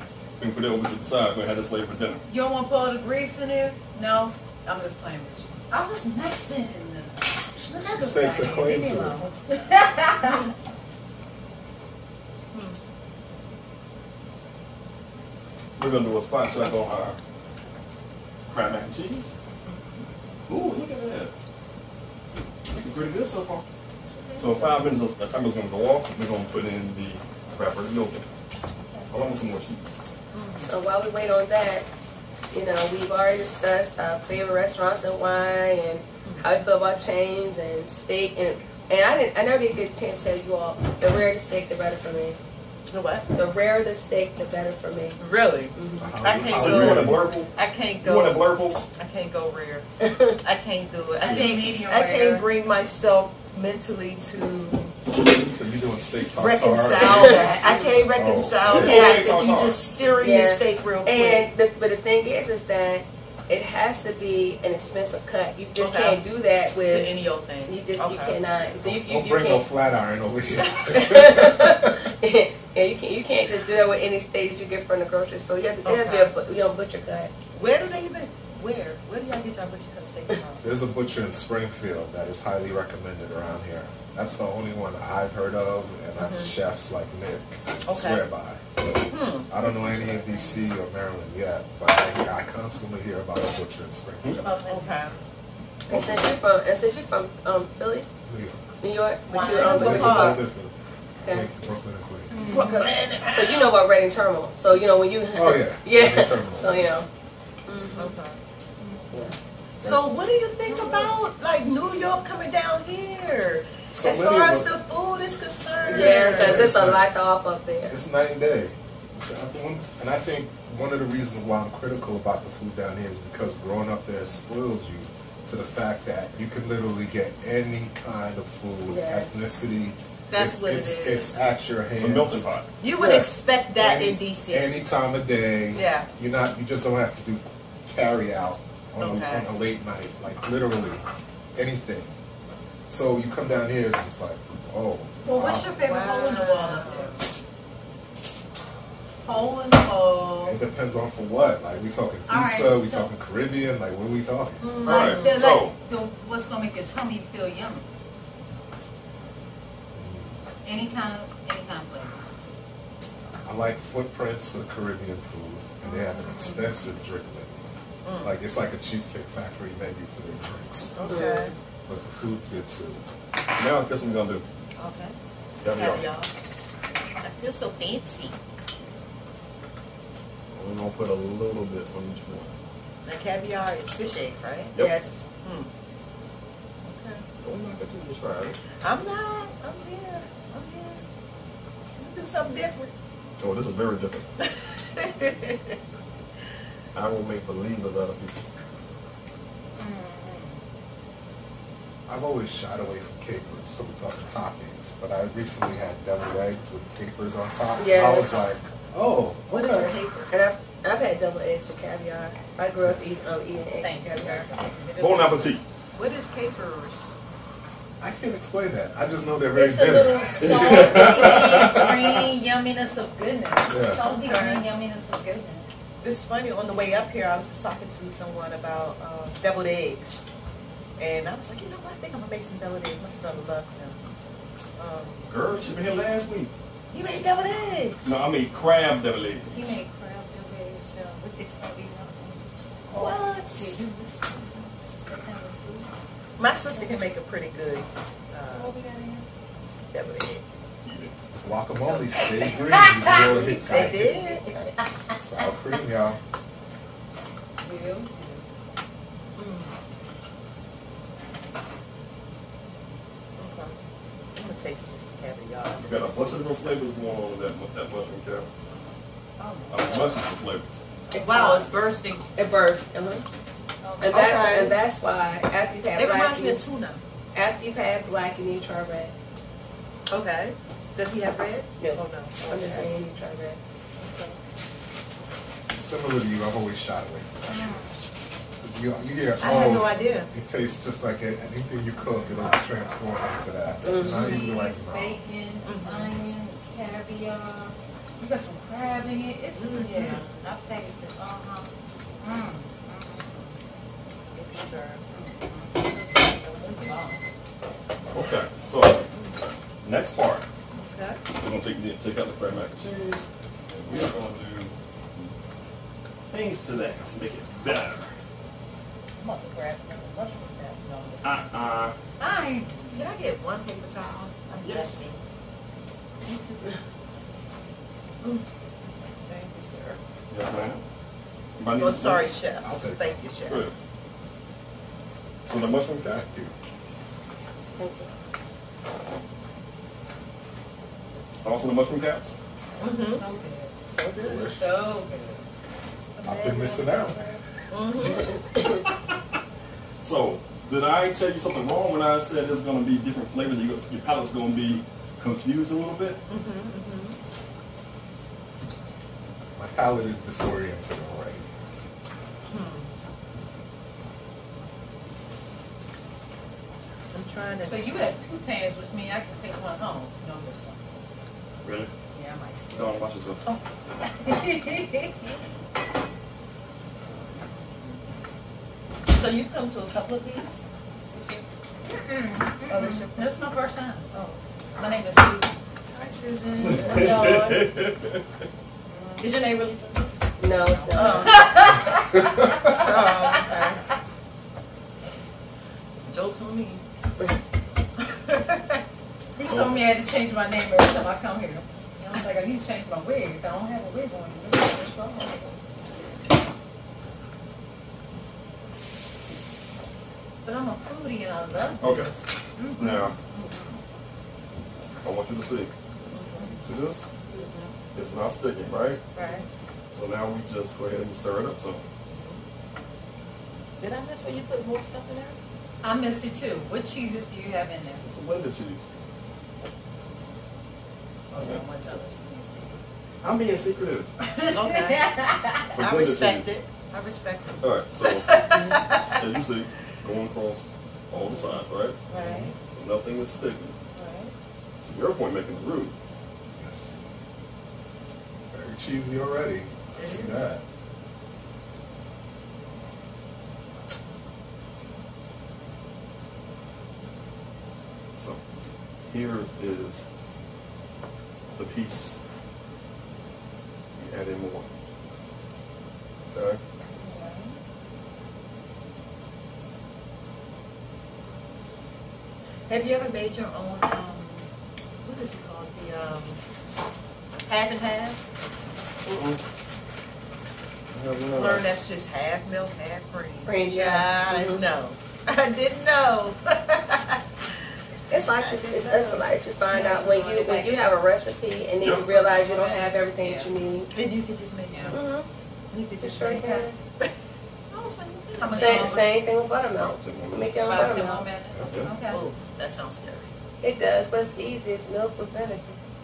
We can put it over to the side. We're gonna have this later for dinner. You don't want to put all the grease in there? No, I'm just playing with you. I'm just messing. Let me Stakes a claim to it. We're gonna do a spot check on our crab mac and cheese. Ooh, look at that. Looking pretty good so far. So in five minutes, the timer's gonna go off. We're gonna put in the crab burger milk in it. I want some more cheese. So while we wait on that, you know, we've already discussed our favorite restaurants and wine and how we feel about chains and steak and And I didn't. I never did get a chance to tell you all. The rarer the steak, the better for me. The what? The rarer the steak, the better for me. Really? Mhm. I can't So go- you want a blurple? I can't You want a go. blurple? I can't go rare. I can't do it. I I can't. I can't bring myself mentally to So you're doing steak tartare? reconcile that. I can't reconcile Oh. that that you just searing Yeah. the steak real quick. And the, but the thing is, is that it has to be an expensive cut. You just Okay. can't do that to with. any old thing. You just you cannot. So you, you, Don't you bring no can't. flat iron over here. yeah, you can't. You can't just do that with any steak that you get from the grocery store. You have to, it has to be a bu- you know butcher cut. Where do they even? Where? Where do y'all get y'all butcher cut steak from? There's a butcher in Springfield that is highly recommended around here. That's the only one I've heard of, and I've Mhm. chefs like Nick Okay. swear by. Hmm. I don't know any in DC or Maryland yet, but I, I constantly hear about a butcher in Springfield. Okay. And since you're from, and since you're from um, Philly, New York. New York, but you Wow. um, What but you- Brooklyn, okay. Brooklyn and Queens. Brooklyn. So you know about Reading Terminal. So you know when you. Oh yeah. yeah. Reading Terminal. So you know. Mhm. Okay. Yeah. So what do you think about like New York coming down here? So as far as the- the food is concerned. Yeah, because it's a lot to off up there. It's night and day. It's- I think- And I think one of the reasons why I'm critical about the food down here is because growing up there spoils you to the fact that you can literally get any kind of food, Yes. ethnicity. That's It's- what it it's, is. It's at your hands. It's a melting pot. You would Yeah. expect that any, in DC. Any time of day. Yeah. You're not. You just don't have to do carry out on, Okay. a, on a late night. Like literally anything. So you come down here, it's just like, oh. Well, what's your favorite Wow. hole in the wall up there? Hole in the wall. It depends on for what. Like we talking All right, pizza, we so- talking Caribbean. Like what are we talking? Mm. Like, Alright, the, so- like the, what's gonna make your tummy feel yummy? Anytime, anytime flavor. I like footprints for Caribbean food, and they have an extensive drink menu. Mm. Like it's like a cheesecake factory menu for their drinks, Okay. but the food's good too. Now, guess what we're gonna do? Okay. Caviar. Caviar. I feel so fancy. We're gonna put a little bit on each one. The caviar is fish eggs, right? Yep. Yes. Hmm. Okay. Don't knock it till you try it. I'm not. I'm here. I'm here. I'm do something different. Oh, this is very different. I will make believers out of people. I've always shied away from capers, so we're talking toppings. But I recently had deviled eggs with capers on top. and I was like, oh, What is a caper? And I've, I've had deviled eggs with caviar. I grew up eating, um, eating eggs Thank you. with caviar. Bon appetit. What is capers? I can't explain that. I just know they're very It's a little salty, green yumminess of goodness. Yeah. Salty, green yumminess of goodness. It's funny, on the way up here, I was just talking to someone about uh, deviled eggs. And I was like, you know what? I think I'm going to make some deviled eggs. My son loves them. Um, Girl, she's been here last week. you made deviled eggs? No, I made crab deviled eggs. He made crab deviled shell with the caviar. What? My sister can make a pretty good So uh, we got deviled egg. Guacamole, stay green. You go hit They did. Sour cream, y'all. You? Mm. Okay. I'm going to taste this caviar. We got a bunch of different flavors going on with that, with that mushroom cap. Oh, A bunch of different flavors. Wow, it's bursting. It bursts. Uh-huh. okay. And, that, Okay. and that's why after you've had It black, reminds me you, of tuna. after you've had black, you need to try red. Okay. Does he have red? No. Oh, no. I'm just saying you need try red. Similar to you, I've always shot away from mushrooms. 'Cause You, you hear, I had no oh, idea. it tastes just like a- anything you cook, it'll transform into that. And I usually like, no. bacon, Mhm. onion, caviar. You got some crab in here. It's Mhm. yeah. I've tasted it. Uh huh. Mm. Sure. Mm. Okay, so next part, Okay. we're gonna take the, take out the crab mac and cheese, and we are gonna do some things to that to make it better. I'm about to grab another mushroom now. Uh uh. I Can I get one paper towel? I'm Yes. Thank you, sir. Yes, ma'am. Anybody Oh, sorry, chef. I'll Thank you, chef. Good. So the mushroom cap. Thank you. Thank you. Also the mushroom caps. Mhm. So good. So good. So good. I've been missing out. Mhm. So, did I tell you something wrong when I said there's going to be different flavors? You, your palate's going to be confused a little bit. My palate is disoriented already. I'm trying to. So you had two pans with me. I can take one home. No, this one. Really? Yeah, I might see. Go on, watch yourself. Oh. So you've come to a couple of these? Oh, this your That's my first time. Oh, my name is Susan. Hi, Susan. I'm Is your name really Susan? No, it's not. Oh. oh, okay. Jokes on me. He told me I had to change my name every time I come here. And I was like, I need to change my wigs. I don't have a wig on. That's. But I'm a foodie and I love Okay. this. Now, mm-hmm. I want you to see. Mm-hmm. See this? It's not sticking, right? Right. So now we just go ahead and stir it up some. Did I miss where you put more stuff in there? I missed it too. What cheeses do you have in there? Some blended cheese. Oh, Okay. what's up? I'm being secretive. Okay. I respect it. I respect it. All right, so as you see, going across all the sides, right? Right. So nothing is sticking. Right. To your point, making the roux. Yes. Very cheesy already. I see that. So here is the piece. You add in more. Okay. Have you ever made your own, um, what is it called? The, um, half and half? Learn that's just half milk, half cream. Cream, Yeah, yeah. I didn't know. I didn't know. It's like you, it's, it's like you find out when you when you have a recipe and then you realize you don't have everything that you need. and you can just make Yeah. it. Mm-hmm. You could just Sure make it. I was like, How much Same, same thing with buttermilk. Make your own About ten more buttermilk. minutes. Okay. Oh, that sounds scary. It does, but it's easy. It's milk with vinegar.